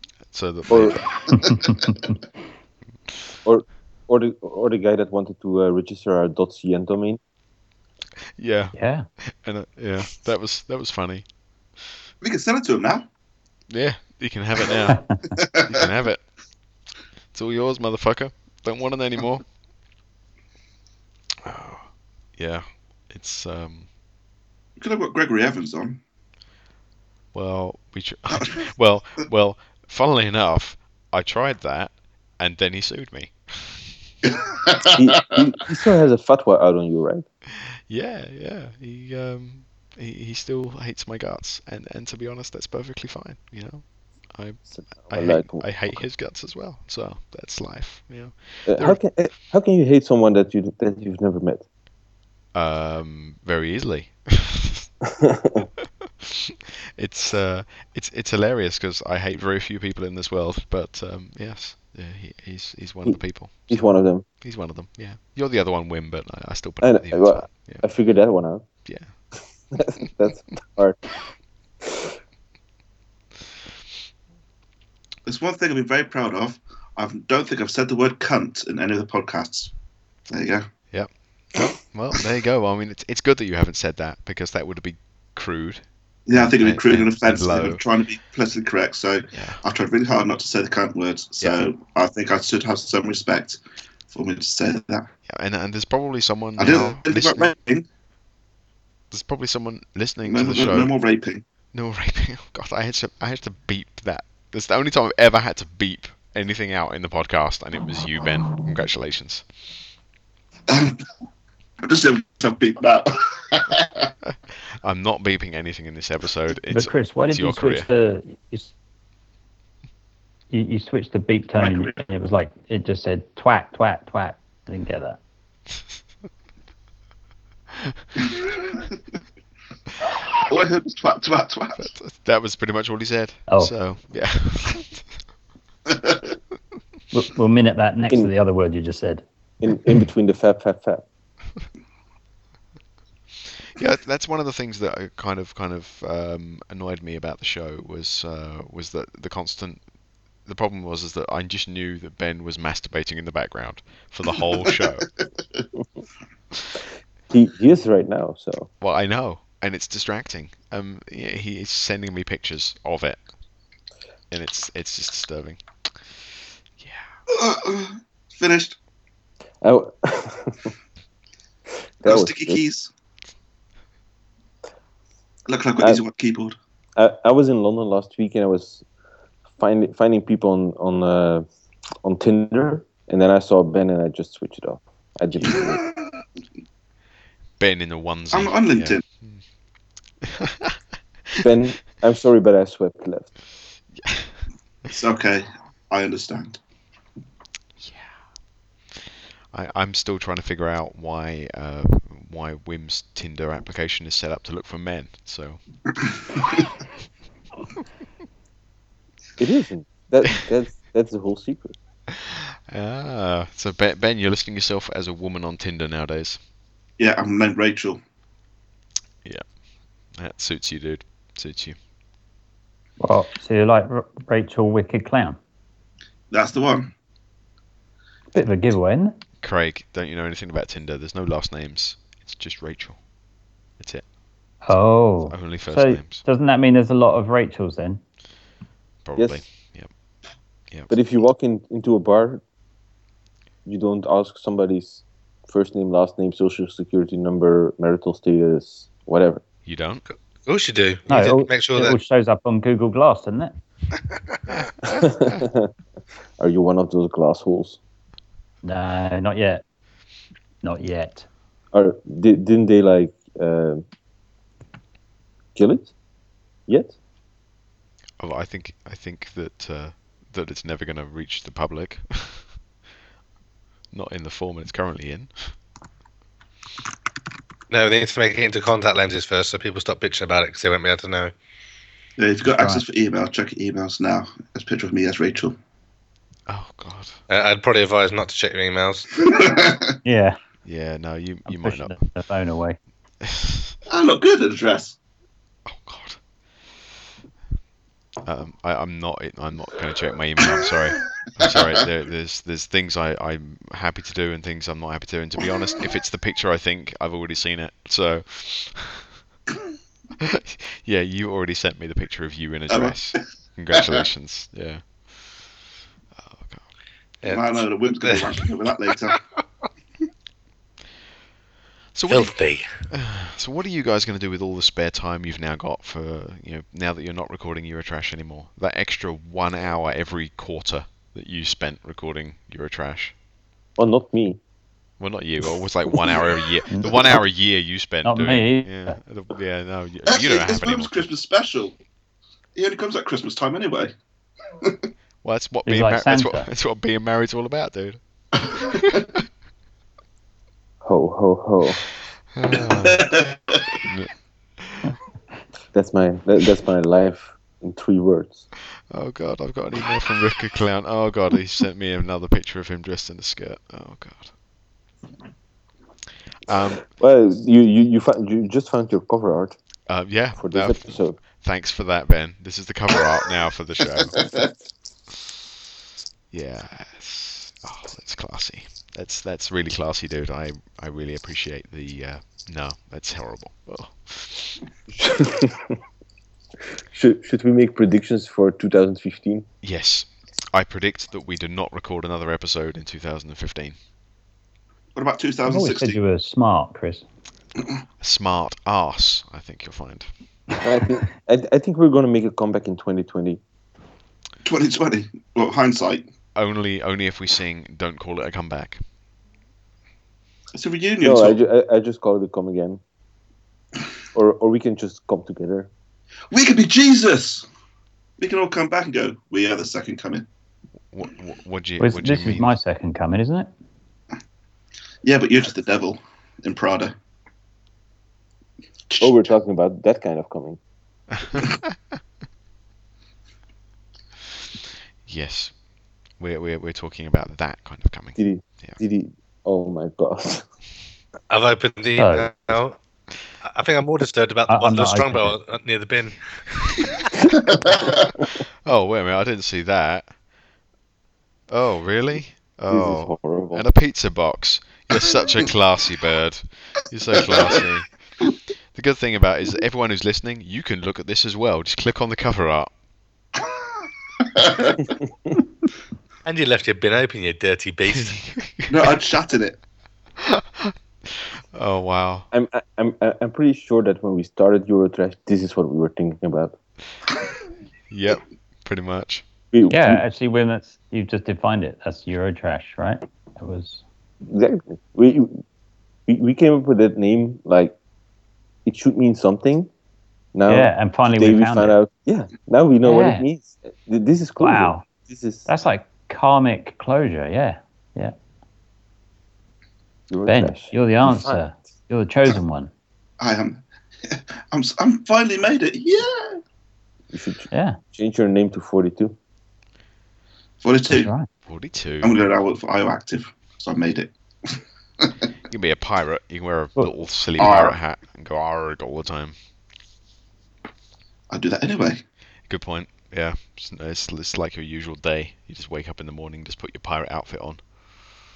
So that they, Or, or, or the or the guy that wanted to uh, register our .cn domain. yeah, Yeah. and uh, yeah, that was that was funny. We can sell it to him now. Yeah, you can have it now. you can have it. It's all yours, motherfucker. Don't want it anymore. Oh, yeah, it's um. We could have got Gregory Evans on. Well, we tr- well, well. Funnily enough, I tried that, and then he sued me. He, he, he still has a fatwa out on you, right? Yeah, yeah. He um, he, he still hates my guts, and and to be honest, that's perfectly fine. You know, So, I hate, like, I hate his guts as well. So that's life. You uh, how can uh, how can you hate someone that you that you've never met? know, um, very easily. it's uh, it's it's hilarious because I hate very few people in this world, but um, yes, yeah, he, he's he's one of the people. He's one of them. He's one of them. Yeah, you're the other one, Wim, but I, I still put I it know, with you, well, it's I figured that one out. Yeah. That's hard. There's one thing I've been very proud of. I don't think I've said the word cunt in any of the podcasts. There you go. fine. Well, there you go. I mean, it's it's good that you haven't said that because that would be crude. Yeah, I think it'd be Uh, crude and and offensive. low. I'm trying to be politically correct, so Yeah. I tried really hard not to say the cunt words. So I think I should have some respect for me to say that. Yeah, and and there's probably someone I now didn't think about listening- raping. there's probably someone listening No, to the no- show. no more raping. No raping. Oh God, I had to I had to beep that. That's the only time I've ever had to beep anything out in the podcast, and it was you, Ben. Congratulations. I'm just saying I've beat that. I'm not beeping anything in this episode. It's But Chris, why it's did you your switch career. the you, s- you, you switched the beep tone and it was like it just said twat, twat, twat. Didn't get that. All I heard was twat, twat, twat. that was pretty much all he said. Oh. So yeah. We'll, we'll minute that next to the other word you just said. In in between the fab fab fab. yeah, that- that's one of the things that uh, kind of kind of um, annoyed me about the show was uh, was that the constant. The problem was is that I just knew that Ben was masturbating in the background for the whole show. He, he is right now. So well, I know, and it's distracting. Um, yeah, he is sending me pictures of it, and it's it's just disturbing. Finished. I w- No was sticky good. keys. Look like I've got Uh, these on my keyboard. I, I was in London last week and I was finding finding people on on uh, on Tinder and then I saw Ben and I just switched it off. I didn't. Ben in the onesie. I'm on LinkedIn. ben, I'm sorry, but I swept left. It's okay. I understand. I, I'm still trying to figure out why uh, why Wim's Tinder application is set up to look for men. So It isn't. That that's that's the whole secret. ah, so Ben, ben you're listing yourself as a woman on Tinder nowadays. Yeah, I meant Rachel. That suits you, dude. Suits you. Well, so you're like R- Rachel Wicked Clown. That's the one. Bit of a giveaway, isn't it? Craig, don't you know anything about Tinder? There's no last names. It's just Rachel. Oh. Only first So names, doesn't that mean there's a lot of Rachels then? probably. Yes. But if you walk in into a bar, you don't ask somebody's first name, last name, social security number, marital status, whatever. You don't. Of course you do. You No, oh, did it all, make sure it that all shows up on Google Glass, doesn't it? Are you one of those glass holes? No, not yet. Not yet. Or di- didn't they like uh, kill it yet? Oh, I think I think that uh, that it's never going to reach the public. Not in the form it's currently in. no, they need to make it into contact lenses first, so people stop bitching about it because they won't be able to know. Yeah, if you've got Right. access for email, check your emails now. There's a picture of me as Rachel. Oh God. Uh, I'd probably advise not to check your emails. I Yeah. Yeah. No, you I'm you might pushing not. The phone away. look good at a dress. Oh God. Um, I, I'm not. I'm not going to check my email. I'm sorry. I'm sorry. There, there's there's things I I'm happy to do and things I'm not happy to do. And to be honest, if it's the picture I think I've already seen it. So. yeah, you already sent me the picture of you in a Oh. dress. Congratulations. Yeah. Oh God. Yeah. I know the wimp's going to watch me with that later. So what, Filthy. so what are you guys going to do with all the spare time you've now got for you know now that you're not recording Eurotrash anymore? That extra one hour every quarter that you spent recording Eurotrash. Well, not me. Well, not you. but It was like one hour a year. The one hour a year you spent. Not doing, me. Yeah, the- yeah. No, you, you Actually, don't have it's any. William's Christmas special. He only comes at Christmas time anyway. Well, that's what He's being like mar- that's what Santa. that's what being married's all about, dude. Ho ho ho. Ah, That's my that, that's my life in three words. oh god, I've got an email from Rivka Clown. Oh god, he sent me another picture of him dressed in a skirt. Oh god. Um. Well, you you you, found, you just found your cover art Uh, yeah. for this that- episode. Thanks for that, Ben. This is the cover art now for the show. Yes. Oh, that's classy. That's that's really classy, dude. I, I really appreciate the. Uh, no, that's horrible. Oh. Should should we make predictions for 2015? Yes, I predict that we do not record another episode in 2015. What about I always said 2016? you were smart, Chris. Smart ass, I think you'll find. I think I, I think we're gonna make a comeback in 2020. 2020. Well, hindsight. Only only if we sing "Don't Call It a Comeback." It's a reunion. No, I, so- ju- I, I just call it a come again. Or or we can just come together. we could be Jesus. We can all come back and go, we are the second coming. What what, what do you Was- what do you this mean? is my second coming, isn't it? Yeah, but you're just the devil in Prada. Oh, we're talking about that kind of coming. Yes, we're, we're we're talking about that kind of coming. Did he? Yeah. Did he? Oh my god! I've opened the Oh. email. I- I think I'm more disturbed about the I- one I'm that's not strong bell near the bin. Oh wait a minute, I didn't see that. Oh really? This Oh, is horrible. and a pizza box. You're such a classy bird. You're so classy. The good thing about it is that everyone who's listening, you can look at this as well. Just click on the cover art. And you left your bin open, you dirty beast. no, I'd shat in it. Oh wow. I'm I- I'm I'm pretty sure that when we started Eurotrash, this is what we were thinking about. Yep, pretty much. We, Yeah, actually, when that's you've just defined it. That's Eurotrash, right? It was. exactly. We, we we came up with that name like it should mean something. Now yeah, and finally today we found, it. Oh, out. Yeah, now we know what Yeah. it means. Th- This is closure. Wow, This is that's like karmic closure. Yeah, You were Ben, trash. you're the answer. You're the chosen one. I am. I'm. s- I'm finally made it. Yeah. You should ch- Yeah, change your name to 42. that's Forty-two. right. 42. I'm gonna go for IO active. So I made it. You can be a pirate. You can wear a Well, little silly arr. pirate hat and go arg all the time. I do that anyway. Good point. Yeah, it's, it's, it's like your usual day. You just wake up in the morning, just put your pirate outfit on.